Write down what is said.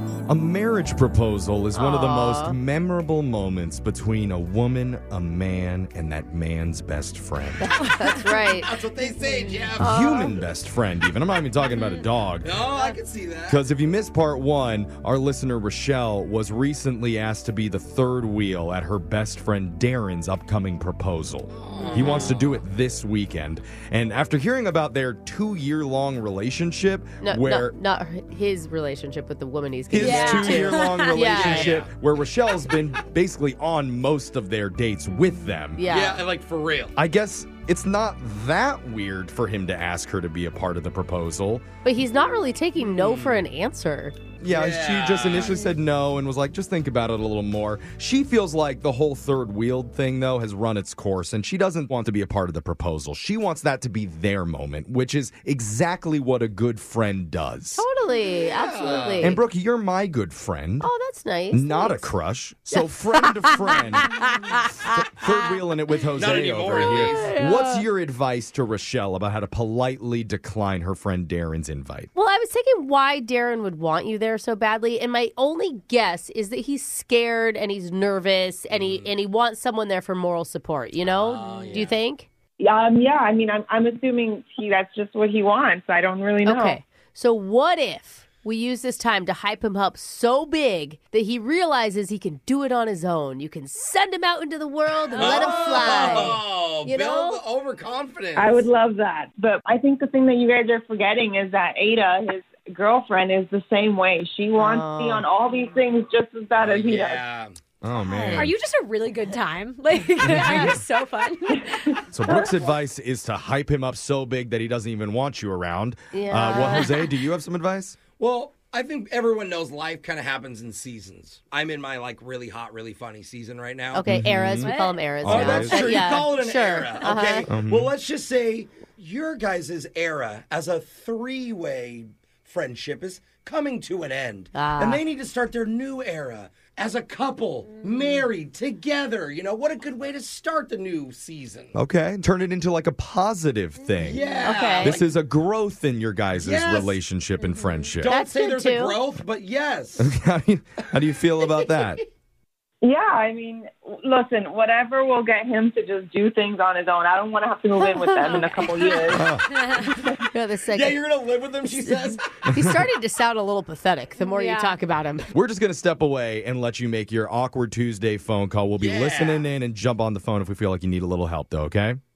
A marriage proposal is one of the Aw. most memorable moments between a woman, a man, and that man's best friend. That's right. Uh, That's what they say, Jeff. Uh-huh. Human best friend, even. I'm not even talking about a dog. No, I can see that. Because if you missed part one, our listener Rochelle was recently asked to be the third wheel at her best friend Darren's upcoming proposal. He wants to do it this weekend. And after hearing about their two year long relationship, No, where no, not his relationship with the woman he's his getting married to. two year long Yeah. relationship, where Rochelle's been basically on most of their dates with them. Yeah. Yeah, and, like for real. I guess it's not that weird for him to ask her to be a part of the proposal. But he's not really taking no for an answer. Yeah, she just initially said no and was like, just think about it a little more. She feels like the whole third wheeled thing, though, has run its course and she doesn't want to be a part of the proposal. She wants that to be their moment, which is exactly what a good friend does. Totally, absolutely. And Brooke, you're my good friend. oh, that's nice. Not a crush. So, friend to friend, th- third wheeling it with Jose anymore, over at here. least. Yeah. What's your advice to Rochelle about how to politely decline her friend Darren's invite? Well, I was thinking why Darren would want you there so badly, and my only guess is that he's scared and he's nervous and he and he wants someone there for moral support. You know? Do you think? Um, yeah, I mean, I'm, I'm assuming he, that's just what he wants. I don't really know. Okay. So what if we use this time to hype him up so big that he realizes he can do it on his own? You can send him out into the world and let him fly. Oh, You build know? the overconfidence. I would love that. But I think the thing that you guys are forgetting is that Ada, his girlfriend, is the same way. She wants to be Oh. on all these things just as bad as he does. Oh, man. Are you just a really good time? Like, are you so fun? So Brooke's advice is to hype him up so big that he doesn't even want you around. Uh, well, Yeah. Jose, do you have some advice? Well, I think everyone knows life kind of happens in seasons. I'm in my like really hot, really funny season right now. Okay, eras. We call them eras. Oh, now. that's Uh, true. yeah, You call it an sure. era. Okay. Uh-huh. Mhm. Well, let's just say your guys' era as a three way friendship is coming to an end. Ah. And they need to start their new era as a couple, married together. You know, what a good way to start the new season. Okay, turn it into like a positive thing. Yeah. Okay. This is a growth in your guys' Yes. relationship and friendship. Don't say there's a growth, but yes. how, do you, how do you feel about that? Yeah, I mean, listen, whatever will get him to just do things on his own. I don't want to have to move in with them in a couple years. No, the second. Yeah, you're gonna live with him. She says. He's starting to sound a little pathetic the more Yeah. you talk about him. We're just going to step away and let you make your awkward Tuesday phone call. We'll be listening in and jump on the phone if we feel like you need a little help, though, okay?